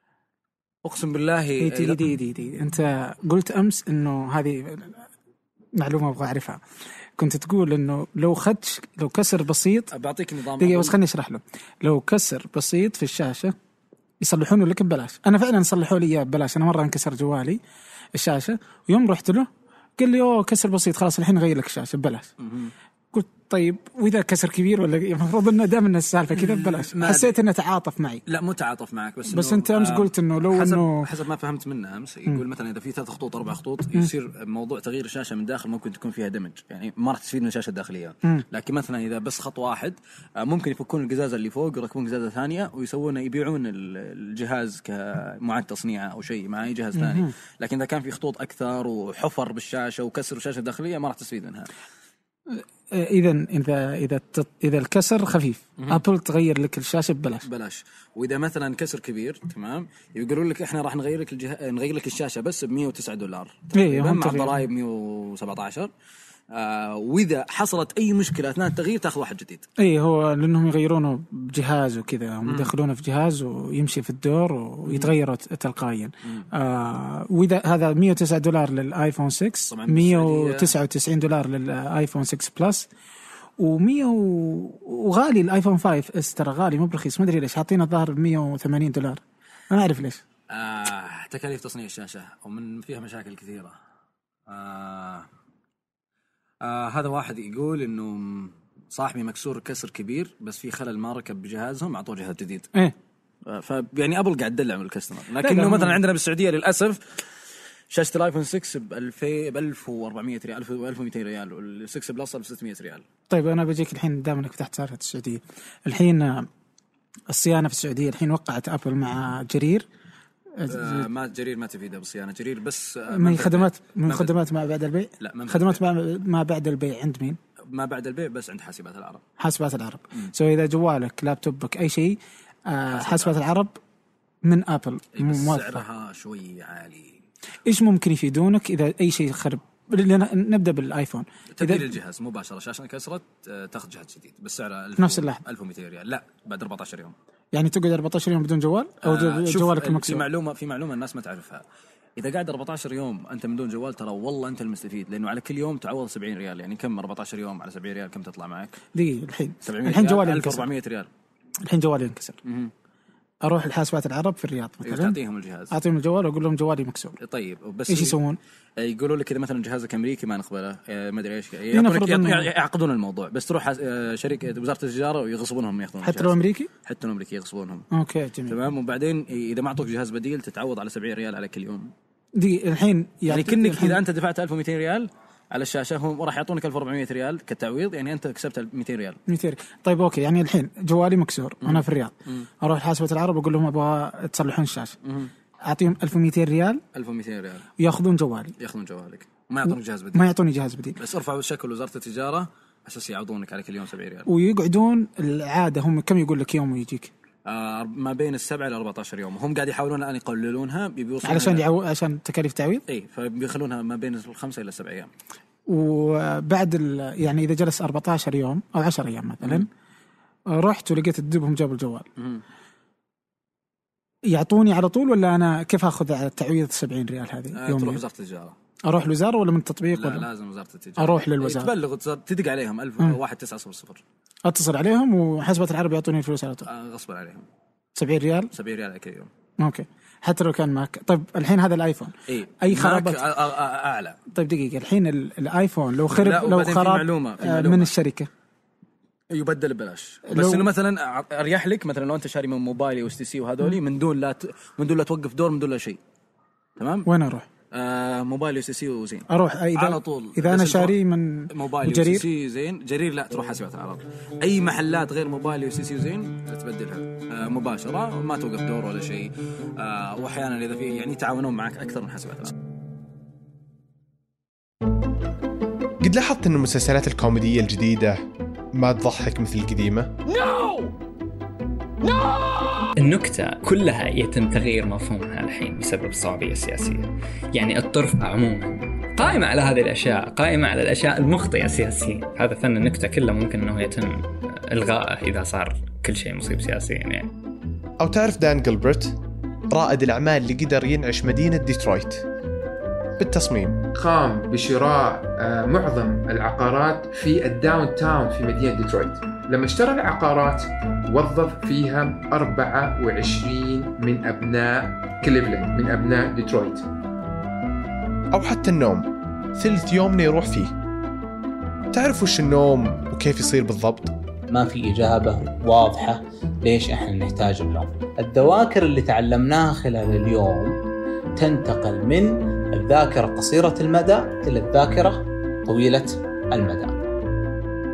أقسم بالله إيه دي دي دي دي. أنت قلت أمس إنه هذه معلومة أبغى أعرفها. كنت تقول إنه لو خدش لو كسر بسيط بعطيك نظام دقيقة. بس خليني أشرح له. لو كسر بسيط في الشاشة يصلحونه لك ببلاش. أنا فعلا صلحوا لي إياه ببلاش. أنا مرة انكسر جوالي الشاشة ويوم رحت له قال لي أوه كسر بسيط خلاص الحين نغير لك الشاشة ببلاش. قلت طيب وإذا كسر كبير ولا المفروض إنه دام ان السالفه كذا ببلاش حسيت إنه تعاطف معي. لا مو تعاطف معك بس بس أنت أمس آه، قلت إنه لو حسب إنه حسب ما فهمت منه أمس يقول مثلا إذا في ثلاث خطوط أربع خطوط يصير موضوع تغيير الشاشة من داخل ممكن تكون فيها دمج يعني ما راح تستفيد من الشاشة الداخلية. لكن مثلا إذا بس خط واحد آه، ممكن يفكون القزازه اللي فوق ويركبون قزازة ثانية ويسوون يبيعون ال- الجهاز كمعاد تصنيعه أو شيء مع اي جهاز ثاني. لكن إذا كان في خطوط أكثر وحفر بالشاشة وكسر الشاشة الداخلية ما راح تستفيد منها. إذا إذا إذا تط- إذا الكسر خفيف. ابل تغير لك الشاشة ببلاش. بلاش وإذا مثلا كسر كبير تمام؟ يقولون لك إحنا راح نغير لك الجه... نغير لك الشاشة بس ب 109 دولار. هم مع. ضرائب 117 آه وإذا حصلت أي مشكلة أثناء التغيير تأخذ واحد جديد. إي هو لأنهم يغيرونه بجهاز وكذا. هم يدخلونه في جهاز ويمشي في الدور ويتغير تلقائيا. آه وإذا هذا 109 دولار للآيفون 6 طبعاً بالسعودية. 199 دولار للآيفون 6 بلس و100 وغالي الآيفون 5 إس ترى غالي مو برخيص ما أدري ليش حاطين الظاهر ب 180 دولار. ما أعرف ليش. آه تكاليف تصنيع الشاشة ومن فيها مشاكل كثيرة. آه. آه هذا واحد يقول إنه صاحبي مكسور كسر كبير بس في خلل ما ركب بجهازهم أعطوه جهاز جديد. إيه. فيعني أبل قاعد تدلع من الكاستمر. لا، لكنه مثلا عندنا بالسعودية للأسف شاشة الآيفون 6 ب 2000 ب 1400 ريال 1000 1200 ريال وال 6 بلس ب 600 ريال. طيب أنا بجيك الحين دام إنك فتحت سالفة السعودية. الحين آه، الصيانة في السعودية الحين وقعت أبل مع جرير. آه ما جرير ما تفيده بالصيانه جرير بس آه من ما- خدمات من ما- خدمات ما بعد البيع؟ لا ما خدمات ما, ما بعد البيع عند مين؟ ما بعد البيع بس عند حاسبات العرب. حاسبات العرب. سو إذا جوالك لابتوبك أي شيء آه حاسبات العرب. من ابل إيه، بس سعرها شوي عالي. إيش ممكن يفيدونك إذا أي شيء خرب؟ نبدأ بالآيفون. تبديل الجهاز مباشرة شاشة انكسرت آه، تاخذ جهاز جديد بس سعره 1000 في نفس اللحظة. 1200 ريال. لا بعد 14 يوم. يعني تقعد 14 يوم بدون جوال؟ أو آه، جوالك في المكسور معلومه في معلومة الناس ما تعرفها. إذا قاعد 14 يوم أنت من دون جوال ترى والله أنت المستفيد لأنه على كل يوم تعوض 70 ريال. يعني كم 14 يوم على 70 ريال كم تطلع معك؟ دقيقة الحين. 700 الحين جوالي ينكسر 1400 ريال. الحين جوالي ينكسر مهم. أروح لحاسبات العرب في الرياض أيوة، مثلا تعطيهم الجهاز أعطيهم الجوال وأقول لهم جوالي مكسور طيب بس إيش يسوون؟ يقولوا لك إذا مثلا جهازك أمريكي ما نقبله آه، ما أدري إيش إنه- يعقدون الموضوع بس تروح آه، شركة وزارة التجارة ويغصبونهم يأخذون حتى لو. أمريكي؟ حتى لو أمريكي يغصبونهم أوكي جميل تمام وبعدين إذا ما أعطوك جهاز بديل تتعوض على 70 ريال على كل يوم دقيقة الحين يعني يعطي- كنك إذا أنت دفعت 1200 ريال على الشاشة هم راح يعطونك 1400 ريال كتعويض يعني أنت كسبت 200 ريال. 200 طيب أوكي يعني الحين جوالي مكسور وأنا في الرياض. أروح حاسبة العرب أقول لهم أبغى تصلحون الشاشة. أعطيهم 1200 ريال 1200 ريال. ويأخذون جوالي. يأخذون جوالك. ما يعطونك جهاز بديل. ما يعطوني جهاز بديل. بس ارفعوا شكل وزارة التجارة أساس يعوضونك على كل يوم 70 ريال. ويقعدون العادة هم كم يقول لك يوم ويجيك؟ آه ما بين السبعه إلى 14 يوم. هم قاعد يحاولون الآن يقللونها بيوصلون علشان يعو... عشان تكاليف تعويض؟ اي فبيخلونها ما بين الخمسة إلى السبع أيام. وبعد ال... يعني إذا جلس 14 يوم أو 10 أيام مثلا رحت ولقيت الدبهم جابوا الجوال. يعطوني على طول ولا أنا كيف آخذ على التعويض 70 ريال هذه آه تروح؟ وزارة التجارة. أروح الوزارة ولا من التطبيق لا ولا؟ لازم وزارة التجارة. أروح للوزارة. تبلغ وتز- تدق عليهم 1900 أتصل عليهم وحسبة العرب يعطوني الفلوس على طول. آه، غصبا عليهم. 70 ريال؟ 70 ريال على كل يوم. أوكي. حتى لو كان معك. طيب الحين هذا الآيفون. أي اي خرابات أ- أ- أعلى. طيب دقيقة. الحين ال- الآيفون لو خرب لو خرب معلومة- في آه، معلومة. من الشركة. يبدل ببلاش. لو- بس إنه مثلا أريح لك مثلا لو أنت شاري من موبايلي واس تي سي وهذولي من دون لا ت... من دون لا توقف دور من دون لا شيء. تمام؟ وين أروح؟ آه موبايلي واس تي سي وزين. أروح. اذا على طول. إذا أنا بس شاري من تي جرير سي زين. جرير لا تروح حاسبات العرب أي محلات غير موبايلي واس تي سي وزين تبدلها آه مباشرة. ما توقف دور ولا شيء. آه وأحيانا إذا في يعني يتعاونون معك أكثر من حاسبات العرب قد لاحظت أن المسلسلات الكوميدية الجديدة ما تضحك مثل القديمة؟ النكتة كلها يتم تغيير مفهومها الحين بسبب الصعوبية السياسية يعني الطرف عموما قائمة على هذه الأشياء قائمة على الأشياء المخطئة سياسيا. هذا فن النكتة كله ممكن أنه يتم إلغائه إذا صار كل شيء مصيب سياسيا يعني. أو تعرف دان جلبرت رائد الأعمال اللي قدر ينعش مدينة ديترويت. بالتصميم. قام بشراء آه، معظم العقارات في الداون تاون في مدينة ديترويت. لما اشترى العقارات وظف فيها 24 من أبناء كليفلاند من أبناء ديترويت. أو حتى النوم. ثلث يومنا يروح فيه. تعرف وش النوم وكيف يصير بالضبط؟ ما في إجابة واضحة ليش إحنا نحتاج النوم. الذواكر اللي تعلمناها خلال اليوم تنتقل من الذاكرة قصيرة المدى إلى الذاكرة طويلة المدى.